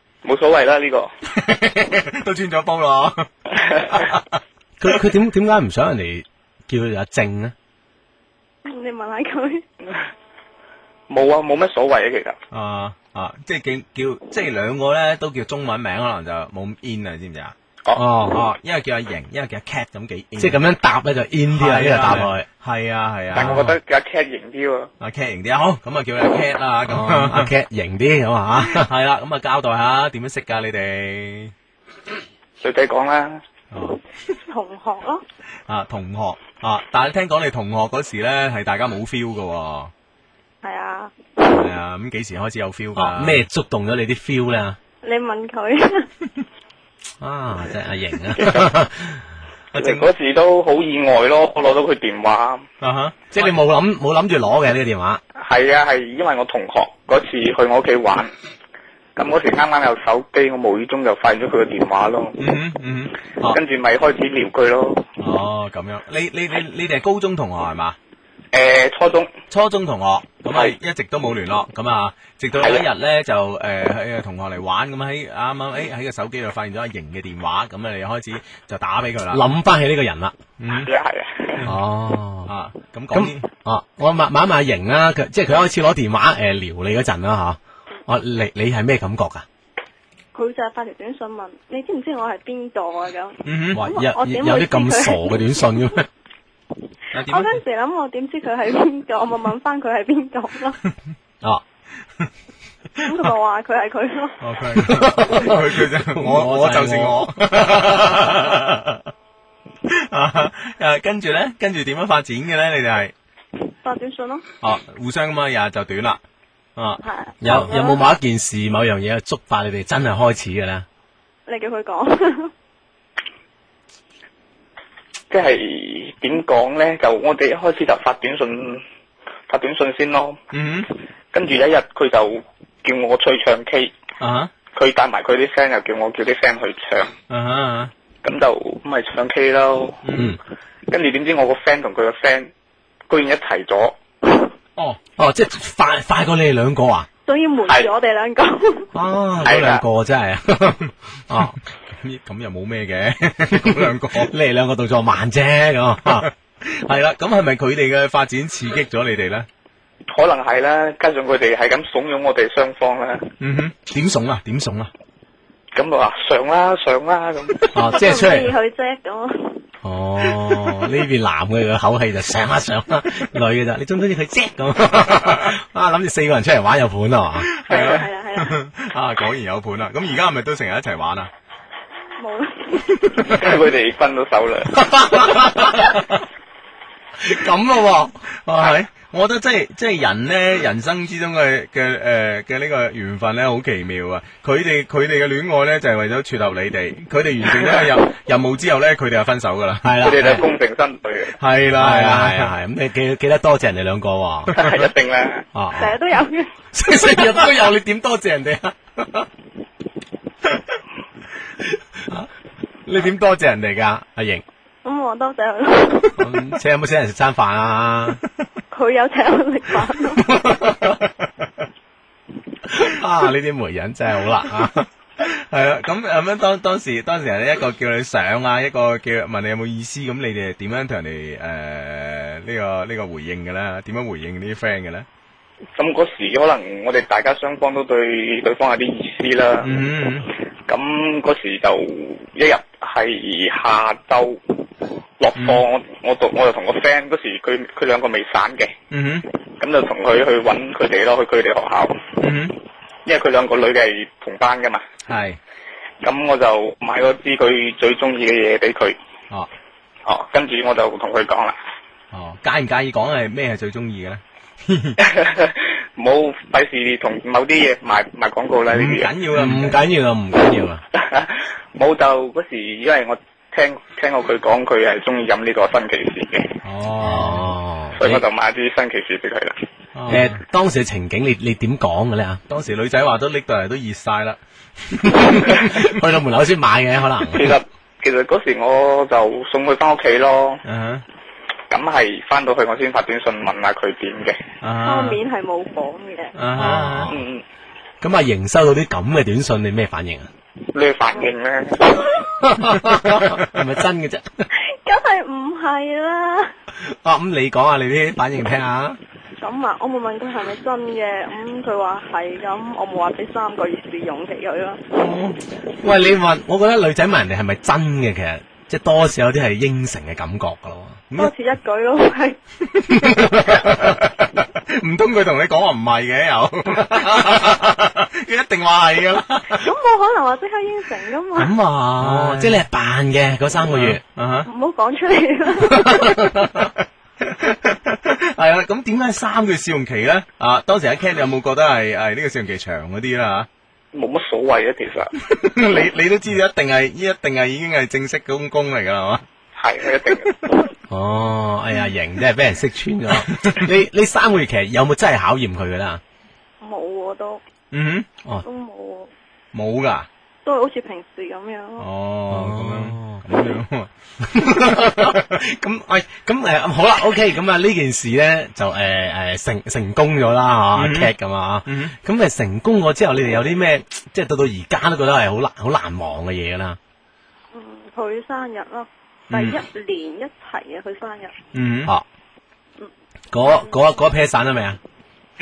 冇所谓啦呢个，都穿咗煲啊咯。佢佢點點解唔想人哋叫佢阿正咧？嗯你問下佢，冇啊冇乜所谓啊其实，啊啊，即係叫叫，即係兩個咧都叫中文名，可能就冇咁 in 啊，知唔知啊？哦，哦，一個叫阿瑩，一個叫阿 cat 咁幾 in，啊即係咁樣答咧就 in 啲啦，啊呢個答佢。係啊係啊，但我觉得阿 Cat 型啲喎，阿 cat 型啲啊，好咁啊叫你阿 cat 啦哦阿咁， Cat 型啲咁啊嚇係啦咁啊 交代下點樣識㗎你哋女仔讲啦，同學咯，啊同學啊，但係聽講你同學嗰時咧係大家冇 feel 㗎喎，係啊，係啊咁幾時開始有 feel 啊㗎？咩觸動咗你啲 feel 咧？你問佢， 啊，真係阿瑩啊！阿正嗰時都好意外咯，我攞到佢電話，啊哈，即係你冇諗冇諗住攞嘅呢個電話。係啊係因為我同學嗰次去我屋企玩，咁嗰時啱啱有手機，我無意中就發現咗佢個電話咯，嗯哼嗯哼，跟住咪開始撩佢咯，哦哦咁樣，你你你你哋係高中同學係嘛？诶、初中初中同學，咁啊係一直都冇聯絡，咁啊直到有一日咧就誒喺、同學嚟玩，咁啊喺啱啱誒喺個手機度發現咗阿瑩嘅電話，咁啊你開始就打俾佢啦。 諗翻起呢個人啦。嗯係啊係啊，哦，啊，咁講啲咁啊，我問問一問阿瑩啦，啊佢即係佢開始攞電話呃誒撩你嗰陣啊啦嚇。哦，你你係咩感覺 㗎？佢就發條短信問你知唔知我係邊度啊咁，嗯哼，哇，有咁我有點有會啲咁知佢傻嘅短信嘅咩？啊點我啊嗰陣時諗我點知佢喺邊度，我咪問翻佢喺邊度咯，哦，咁佢咪話佢係佢咯，哦佢佢佢就我我就是我。 啊誒跟住咧，跟住點樣發展嘅咧？你哋係發短信咯，哦，互相咁啊，日日就短啦。啊，係啊，有有 冇某一件事、某樣嘢觸發你哋真係開始嘅咧？你叫佢講，即係點講咧？就我哋一開始就發短信，發短信先咯，嗯哼跟住有一日佢就叫我去唱 K。啊佢帶埋佢啲 friend 又叫我叫啲 friend 去唱，哈啊哈啊咁就咪唱 K 咯。哈，嗯，跟住點知我個 friend 同佢個 friend 居然一齊咗，哦，哦，即係快快過你哋兩個啊！仲要瞞住我哋兩個，啊，嗰係㗎兩個真係 啊！咁咁又冇咩 嘅，咁兩個。你哋兩個動作慢啫咁 啊。系啦，咁系咪佢哋嘅發展刺激咗你哋咧？可能係啦，加上佢哋係咁慫恿我哋雙方啦，嗯哼，点怂啊？點怂啊？咁就話上啦上啦咁，哦，即係出 我都唔嚟中意佢啫咁，哦，呢邊男嘅個口氣就上一 上啦，女嘅就你中唔中意佢啫咁 啊？諗住四個人出嚟玩有盤啊 嘛？系啦系啦系啦， 啊，果然有盤啦！咁而家係咪都成日一齊玩啊？冇啦，佢哋分咗手啦。 咁咯喎，係，我覺得即係即係人咧，人生之中嘅嘅誒嘅呢個緣分咧，好奇妙啊！佢哋佢哋嘅戀愛咧，就係為咗撮合你哋，佢哋完成咗個 任任務之後咧，佢哋就分手噶啦。係啦佢，哋就功成身退 係係啦，係啦，啦，係啦，係咁你記記得多謝人哋兩個 喎。嘅， 一定啦。啊啊成日都有嘅，成成日都有，你點多謝 人哋啊？啊你點多謝人哋㗎？阿瑩，咁我多谢佢咯，咁請有冇請人食餐飯啊？佢有請我食飯咯。 啊，呢啲媒人真係好啦啊！係啦，咁咁樣當當時當時人哋一個叫你上啊，一個叫問你有冇意思，咁你哋點樣同人哋呃誒呢個呢個回應嘅咧？點樣回應呢啲 friend 嘅咧？咁嗰時可能我哋大家雙方都對對方有啲意思啦。嗯，咁嗰時就一日係下晝落課，我我同我就同個 friend 嗰時佢佢兩個未散嘅，嗯咁就同佢去揾佢哋咯，去佢哋學校，哼，嗯因為佢兩個女嘅係同班噶嘛。哼，係，咁我就買咗支佢最中意嘅嘢俾佢。哦哦，跟住我就同佢講啦，哦，介唔介意講係咩係最中意嘅咧？唔好費事同某啲嘢賣賣廣告啦呢唔啲嘢。緊要啊，唔唔緊，緊要啊，唔緊要啊。 冇就嗰時，因為我聽聽過佢講，佢係中意飲呢個新奇士嘅，哦，哦，所以我就買支新奇士俾佢啦。誒，誒，當時嘅情景你你點講嘅咧啊？當時女仔話都拎到嚟都熱晒啦， 去到門口先買嘅可能。其實其實嗰時我就送佢翻屋企咯，嗯咁係翻到去我先發短信問下佢點嘅。哼，啊當面係冇講嘅，啊哈哦嗯，咁啊，瑩收到啲咁嘅短信，你咩反應 啊？呢個反應咧，係咪真嘅啫？梗係唔係啦。啊，咁你講下你啲反應聽下。咁啊，我冇問佢係咪真嘅，咁佢話係，咁我冇話俾三個月試用期佢啦。喂，你問，我覺得女仔問人哋係咪真嘅，其實即係多少有啲係應承嘅感覺噶咯。啊多此一舉咯， 係唔通佢同你講話唔係嘅又， 佢一定話係噶啦。咁冇可能話即刻應承噶嘛，咁啊，唉即係你係扮嘅嗰三個月。啊唔好講出嚟啦。 係啦，咁點解三個月試用期咧？啊，當時阿 Ken 有冇覺得係係呢個試用期長嗰啲啦冇乜所謂啊，其實嚇 你你都知道一定係一定係已經係正式公公嚟㗎啦，係嘛？係一定。哦，哎呀，瑩真係俾人識穿 咗。你你三個月其實有冇真係考驗佢噶啦？哦冇喎，都嗯都冇喎，哼，冇㗎。都係好似平時咁樣咯。哦哦，咁樣咁樣。咁喂，咁誒好啦，OK，咁啊呢件事咧就誒誒成成功咗啦嗯嚇，cat 咁啊，嗯咁誒成功咗之後，你哋有啲咩即係到到而家都覺得係好難好難忘嘅嘢啦。嗯，佢生日咯，第一年一齊嘅佢生日，嗯啊，嗰嗰嗰 pair 散咗 未啊？